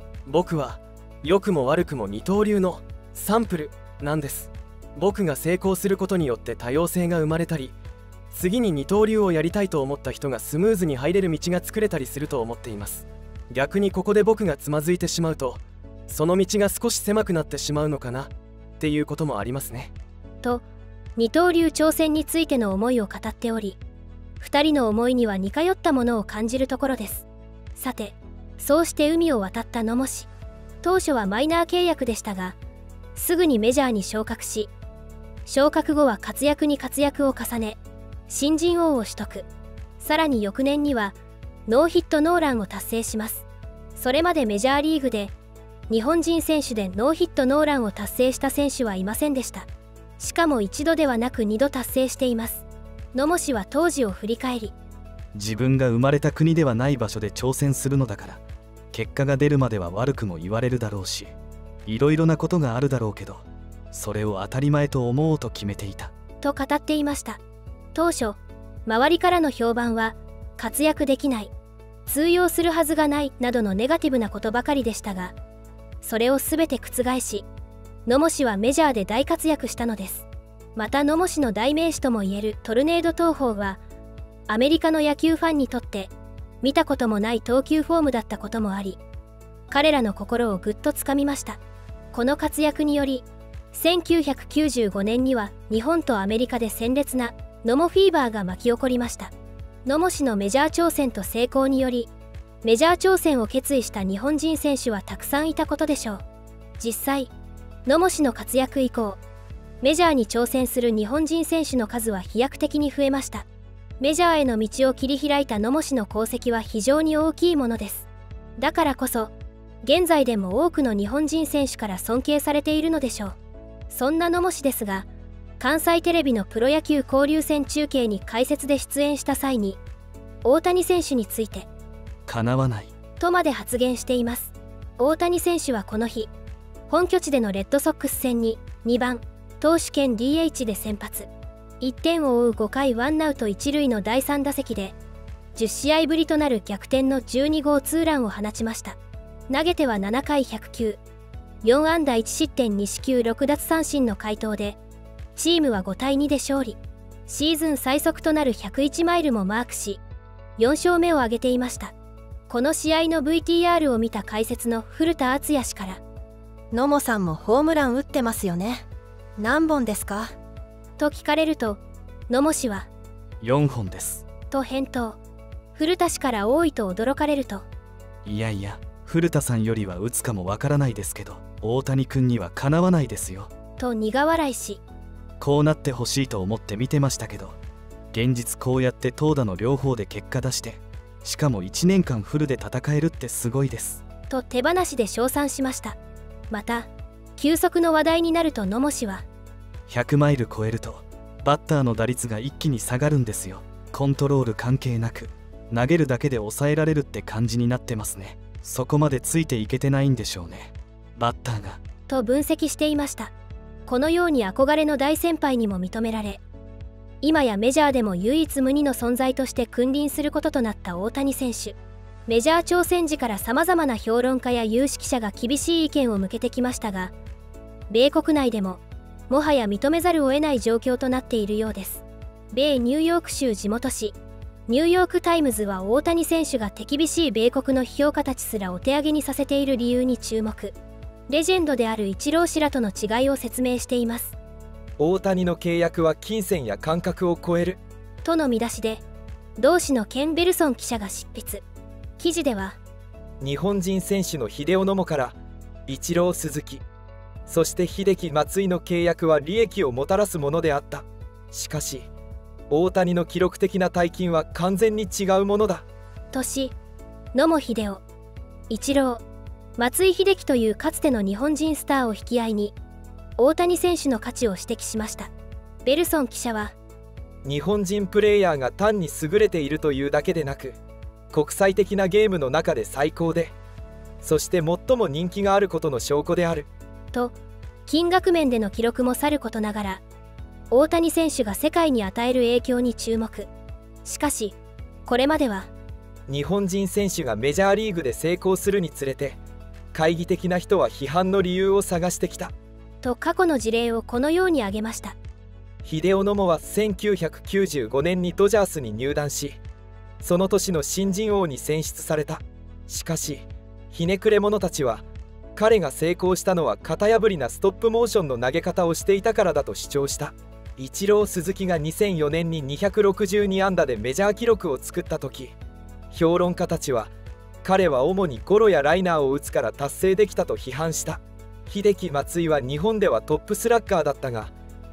僕は良くも悪くも二刀流のサンプルなんです僕が成功することによって多様性が生まれたり次に二刀流をやりたいと思った人がスムーズに入れる道が作れたりすると思っています。逆にここで僕がつまずいてしまうとその道が少し狭くなってしまうのかなっていうこともありますね。と二刀流挑戦についての思いを語っており2人の思いには似通ったものを感じるところです。さてそうして海を渡った野茂氏。当初はマイナー契約でしたがすぐにメジャーに昇格し昇格後は活躍に活躍を重ね新人王を取得。さらに翌年にはノーヒットノーランを達成します。それまでメジャーリーグで日本人選手でノーヒットノーランを達成した選手はいませんでした。しかも一度ではなく二度達成しています。野茂氏は当時を振り返り自分が生まれた国ではない場所で挑戦するのだから結果が出るまでは悪くも言われるだろうしいろいろなことがあるだろうけどそれを当たり前と思おうと決めていた。と語っていました。当初周りからの評判は活躍できない通用するはずがないなどのネガティブなことばかりでしたがそれを全て覆し野茂氏はメジャーで大活躍したのです。また野茂氏の代名詞ともいえるトルネード投法はアメリカの野球ファンにとって見たこともない投球フォームだったこともあり彼らの心をぐっとつかみました。この活躍により1995年には日本とアメリカで鮮烈な野茂フィーバーが巻き起こりました。野茂氏のメジャー挑戦と成功によりメジャー挑戦を決意した日本人選手はたくさんいたことでしょう。実際野茂氏の活躍以降メジャーに挑戦する日本人選手の数は飛躍的に増えました。メジャーへの道を切り開いた野茂氏の功績は非常に大きいものです。だからこそ現在でも多くの日本人選手から尊敬されているのでしょう。そんな野茂氏ですが関西テレビのプロ野球交流戦中継に解説で出演した際に大谷選手についてかなわない。とまで発言しています。大谷選手はこの日本拠地でのレッドソックス戦に2番投手兼 DH で先発。1点を追う5回ワンアウト1塁の第3打席で10試合ぶりとなる逆転の12号ツーランを放ちました。投げては7回100球4安打1失点2四球6奪三振の回答でチームは5対2で勝利。シーズン最速となる101マイルもマークし4勝目を挙げていました。この試合の VTR を見た解説の古田敦也氏から野茂さんもホームラン打ってますよね。何本ですか？と聞かれると野茂氏は4本です。と返答。古田氏から多いと驚かれるといやいや古田さんよりは打つかもわからないですけど大谷君にはかなわないですよ。と苦笑いしこうなってほしいと思って見てましたけど現実こうやって投打の両方で結果出してしかも1年間フルで戦えるってすごいです。と手放しで称賛しました。また急速の話題になると野茂氏は100マイル超えるとバッターの打率が一気に下がるんですよ。コントロール関係なく投げるだけで抑えられるって感じになってますね。そこまでついていけてないんでしょうねバッターが。と分析していました。このように憧れの大先輩にも認められ今やメジャーでも唯一無二の存在として君臨することとなった大谷選手。メジャー挑戦時からさまざまな評論家や有識者が厳しい意見を向けてきましたが米国内でももはや認めざるを得ない状況となっているようです。米ニューヨーク州地元紙ニューヨーク・タイムズは大谷選手が手厳しい米国の批評家たちすらお手上げにさせている理由に注目。レジェンドであるイチロー氏らとの違いを説明しています。大谷の契約は金銭や感覚を超える。との見出しで同志のケン・ベルソン記者が執筆。記事では日本人選手の秀夫野茂からイチロー鈴木。そして秀樹松井の契約は利益をもたらすものであった。しかし大谷の記録的な大金は完全に違うものだ。とし野茂英雄イチロー松井秀喜というかつての日本人スターを引き合いに大谷選手の価値を指摘しました。ベルソン記者は日本人プレイヤーが単に優れているというだけでなく国際的なゲームの中で最高でそして最も人気があることの証拠である。と金額面での記録もさることながら大谷選手が世界に与える影響に注目。しかしこれまでは日本人選手がメジャーリーグで成功するにつれて懐疑的な人は批判の理由を探してきた。と過去の事例をこのように挙げました。秀夫野茂は1995年にドジャースに入団しその年の新人王に選出された。しかしひねくれ者たちは彼が成功したのは型破りなストップモーションの投げ方をしていたからだと主張した。イチロー鈴木が2004年に262安打でメジャー記録を作った時評論家たちは彼は主にゴロやライナーを打つから達成できたと批判した。秀樹松井は日本ではトップスラッガーだったが